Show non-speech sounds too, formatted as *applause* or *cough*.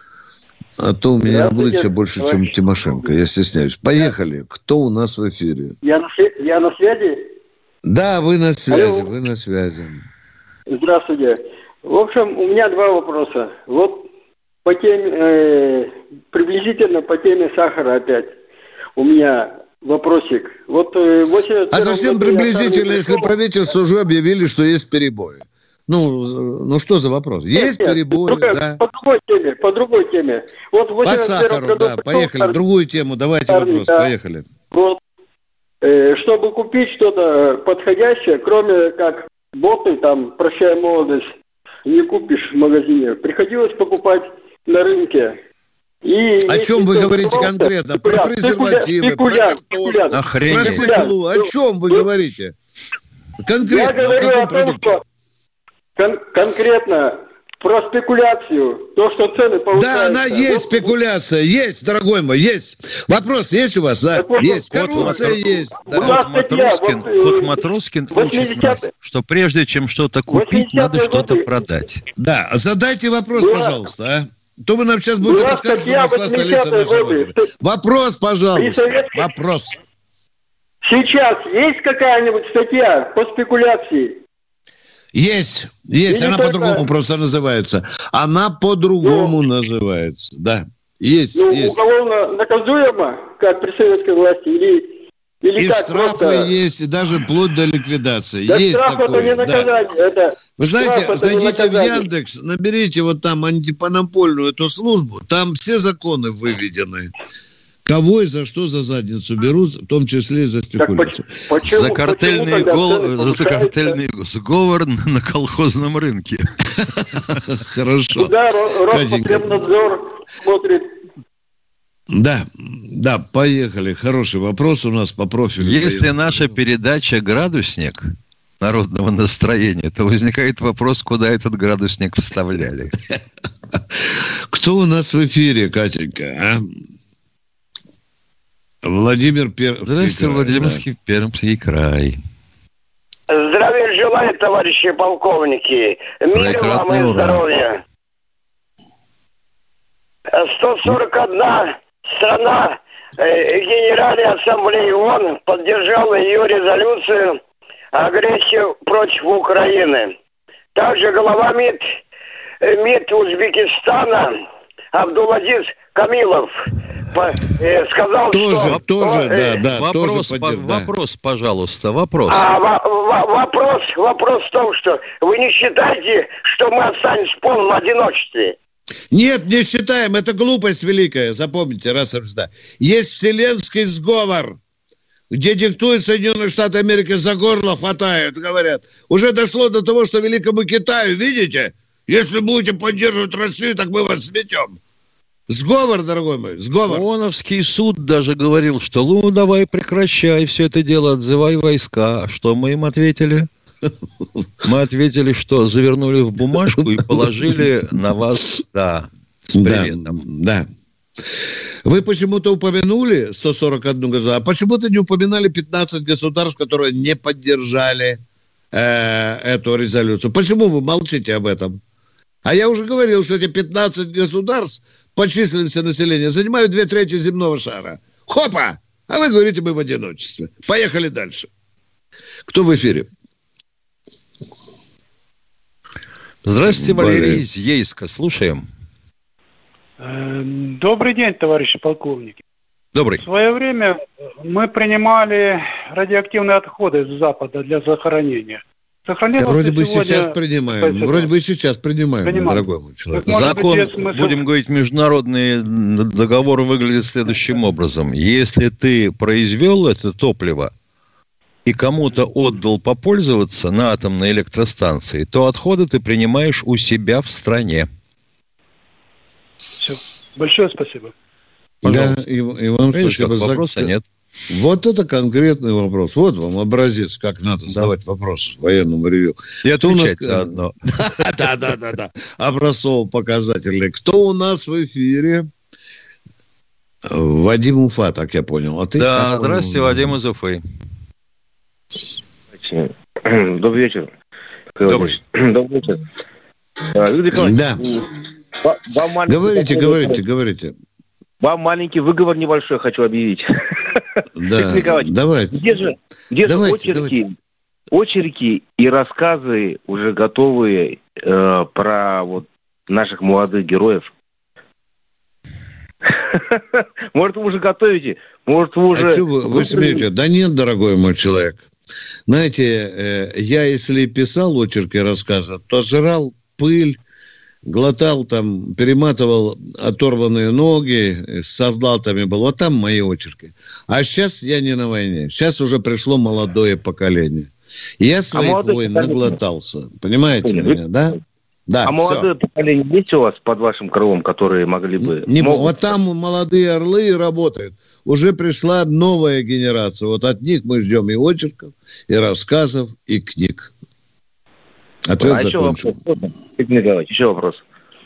А то у меня обличие больше, чем Тимошенко. Я стесняюсь. Поехали. Кто у нас в эфире? Я на, я на связи? Да, вы на связи, Алло. вы на связи. Здравствуйте. В общем, у меня два вопроса. Вот по теме, э, приблизительно по теме сахара опять. У меня вопросик. Вот э, 80 А совсем приблизительно, если правительство уже объявили, что есть перебои. Ну, ну что за вопрос? Есть нет, перебои, другая, да. По другой теме, по другой теме. Вот по сахару, году да, поехали. Армии, другую тему, давайте армии, вопрос, да. поехали. Вот. Э, чтобы купить что-то подходящее, кроме как боты, там, прощай молодость, не купишь в магазине. Приходилось покупать на рынке. И о чем вы говорите конкретно? Про презервативы, про свеклу. О чем вы говорите? Конкретно. Я говорю о том, что кон- конкретно про спекуляцию, то, что цены повышаются. Да, она есть вот, спекуляция, есть, дорогой мой, есть. Вопрос есть у вас, да? Вот, есть. Кот Коррупция Матро... есть. Да. Кот, Матроскин, вот, Кот э, Матроскин учит нас, что прежде чем что-то купить, надо что-то продать. Да, задайте вопрос, Была... пожалуйста, а? То вы нам сейчас будете рассказывать, что Москва столица нашей Вопрос, пожалуйста. Вопрос. Сейчас есть какая-нибудь статья по спекуляции? Есть, есть, Или она только... по-другому просто называется. Она по-другому ну, называется, да. Есть, ну, есть. уголовно наказуемо, как при советской власти, или, или и штрафы просто... есть, и даже вплоть до ликвидации. Да есть штраф такое, это не наказание, да. это... Вы знаете, зайдите в Яндекс, наберите вот там антипонопольную эту службу, там все законы выведены. Кого и за что за задницу берут, в том числе и за спекуляцию. Почему, за картельный, гол, за картельный сговор на колхозном рынке. *laughs* Хорошо. Куда Роспотребнадзор смотрит да, да, поехали. Хороший вопрос у нас по профилю. Если наша передача «Градусник» народного настроения, то возникает вопрос, куда этот градусник вставляли. *laughs* Кто у нас в эфире, Катенька? А? Владимир Пермский Здравствуйте, Владимирский да. Пермский край. Здравия желаю, товарищи полковники. Мир вам и здоровья. 141 страна э, Генеральной Ассамблеи ООН поддержала ее резолюцию агрессию против Украины. Также глава МИД, э, МИД Узбекистана Абдуладис Камилов э, сказал, тоже, что... Тоже, э, да, да, вопрос, тоже по, да. вопрос, пожалуйста, вопрос. А, вопрос, вопрос в том, что вы не считаете, что мы останемся в полном одиночестве? Нет, не считаем. Это глупость великая. Запомните, раз и всегда. Есть вселенский сговор, где диктует Соединенные Штаты Америки за горло хватают, говорят. Уже дошло до того, что великому Китаю, видите, если будете поддерживать Россию, так мы вас сметем. Сговор, дорогой мой, сговор. ООНовский суд даже говорил, что ну давай прекращай все это дело, отзывай войска. А что мы им ответили? Мы ответили, что завернули в бумажку и положили на вас, да. Да, да. Вы почему-то упомянули 141 государство, а почему-то не упоминали 15 государств, которые не поддержали э, эту резолюцию. Почему вы молчите об этом? А я уже говорил, что эти 15 государств по численности населения занимают две трети земного шара. Хопа! А вы говорите, мы в одиночестве. Поехали дальше. Кто в эфире? Здравствуйте, Валерий из Ейска. Слушаем. Э, добрый день, товарищи полковники. Добрый. В свое время мы принимали радиоактивные отходы из Запада для захоронения. Да, вроде бы сейчас принимаем. Спасибо. Вроде бы сейчас принимаем, принимаем. дорогой мой человек. Закон, быть, смысл... будем говорить, международный договор выглядит следующим образом. Если ты произвел это топливо и кому-то отдал попользоваться на атомной электростанции, то отходы ты принимаешь у себя в стране. Все. Большое спасибо. Пожалуйста. Да, и, и вам Видишь, спасибо. Вопроса за... нет. Вот это конкретный вопрос. Вот вам образец, как надо задавать да. вопрос военному ревю. И отвечать у нас... заодно. *laughs* Да, да, да, да. Образцово показательный. Кто у нас в эфире? Вадим Уфа, так я понял. А ты? Да, здравствуйте, Вадим из Уфы. *clears throat* Добрый вечер. Добрый. Добрый вечер. *clears throat* Да. Говорите, говорите, говорите. Вам маленький выговор небольшой хочу объявить. Да, давай. Где же, где же очерки, давайте. очерки и рассказы уже готовые э, про вот наших молодых героев? *laughs* Может, вы уже готовите? Может, вы уже... А что вы, вы смеете? Да нет, дорогой мой человек. Знаете, э, я если писал очерки рассказы, то жрал пыль, глотал там, перематывал оторванные ноги, с солдатами был. Вот там мои очерки. А сейчас я не на войне. Сейчас уже пришло молодое поколение. Я а своих а войн наглотался. Понимаете Нет, меня, да? Да, а молодое все. поколение есть у вас под вашим крылом, которые могли бы... Не, могут... Вот там молодые орлы работают. Уже пришла новая генерация. Вот от них мы ждем и очерков, и рассказов, и книг. Ответ а закончен. Еще вопрос. Николаевич, еще вопрос.